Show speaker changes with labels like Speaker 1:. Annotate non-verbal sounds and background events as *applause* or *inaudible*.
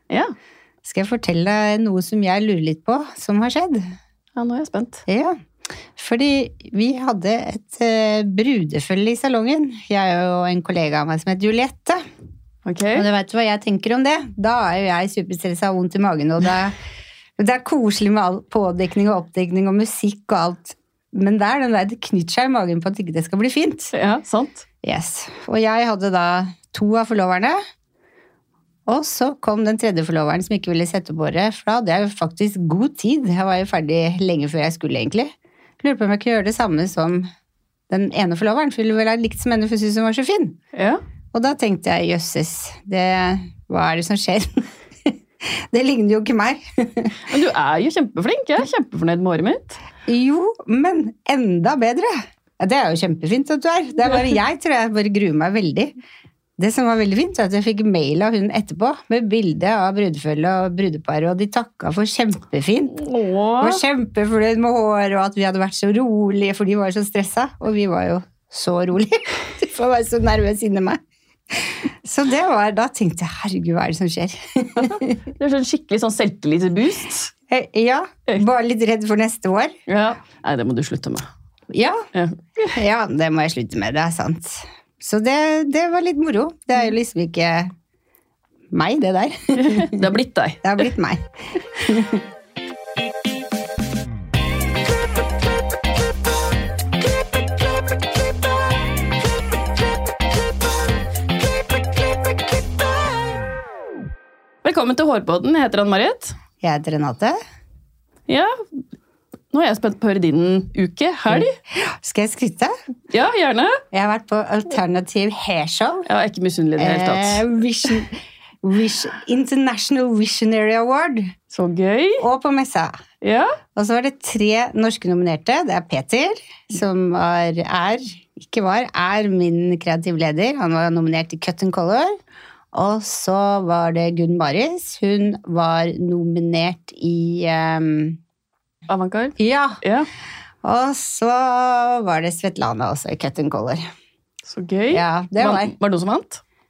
Speaker 1: Ja.
Speaker 2: Skal jeg fortelle deg noe som jeg lurer litt på, som har skjedd?
Speaker 1: ja, nå er jeg spent.
Speaker 2: Ja. Fordi vi hadde et eh, brudefølge i salongen. Jeg og en kollega av meg som het Juliette.
Speaker 1: Ok.
Speaker 2: Og du veit hva jeg tenker om det? Da er jo jeg superstressa og vondt i magen, og det er, det er koselig med all pådekning og oppdekning og musikk og alt. Men det er den der, det knytter seg i magen på at ikke det skal bli fint.
Speaker 1: Ja, sant.
Speaker 2: Yes. Og jeg hadde da to av forloverne. Og så kom den tredje forloveren som ikke ville sette opp håret. For da hadde jeg jo faktisk god tid. Jeg var jo ferdig lenge før jeg skulle, egentlig. Lurer på om jeg kunne gjøre det samme som den ene forloveren. For hun ville vel ha likt som henne, for hun syntes hun var så fin.
Speaker 1: Ja.
Speaker 2: Og da tenkte jeg jøsses, det, hva er det som skjer? *laughs* det ligner jo ikke meg.
Speaker 1: Men du er jo kjempeflink. Jeg er kjempefornøyd med håret mitt.
Speaker 2: Jo, men enda bedre. Ja, Det er jo kjempefint at du er. Det er bare jeg tror jeg bare gruer meg veldig. Det som var veldig fint, var at jeg fikk mail av hun etterpå med bilde av brudefølget og brudeparet, og de takka for kjempefint. Og
Speaker 1: Åh.
Speaker 2: kjempefornøyd med håret, og at vi hadde vært så rolige, for de var jo så stressa. Og vi var jo så *laughs* rolige. Du får være så nervøs inni meg. Så det var, da tenkte jeg herregud, hva er det som skjer?
Speaker 1: Det er sånn skikkelig sånn selvtillitsboost.
Speaker 2: Eh, Ja, bare litt redd for neste år.
Speaker 1: Ja. Nei, det må du slutte med.
Speaker 2: Ja,
Speaker 1: Ja.
Speaker 2: *laughs* Ja, det må jeg slutte med, det er sant. Så det, det var litt moro. Det er jo liksom ikke meg, det der. *laughs*
Speaker 1: Det har blitt deg.
Speaker 2: Det har blitt meg.
Speaker 1: Velkommen til Hårpodden. Jeg heter Ann-Marit.
Speaker 2: Jeg heter Renate.
Speaker 1: Ja. Nå er jeg spent på å høre din uke. Helg.
Speaker 2: Skal jeg skryte?
Speaker 1: Ja, gjerne.
Speaker 2: Jeg har vært på Alternative Hairshow. Eh,
Speaker 1: Jeg er ikke misunnelig i det hele tatt.
Speaker 2: Vision, Wish- International Visionary Award.
Speaker 1: Så gøy.
Speaker 2: Og på messa.
Speaker 1: Ja.
Speaker 2: Og så var det tre norske nominerte. Det er Peter, som var, er, ikke var, er min kreative leder. Han var nominert i Cut and Color. Og så var det Gunn Maris. Hun var nominert i ehm,
Speaker 1: Avantgarde.
Speaker 2: Ja!
Speaker 1: Ja.
Speaker 2: Og så var det Svetlana også i Cut and Color.
Speaker 1: Så gøy.
Speaker 2: Ja, det var.
Speaker 1: Var det noen som vant?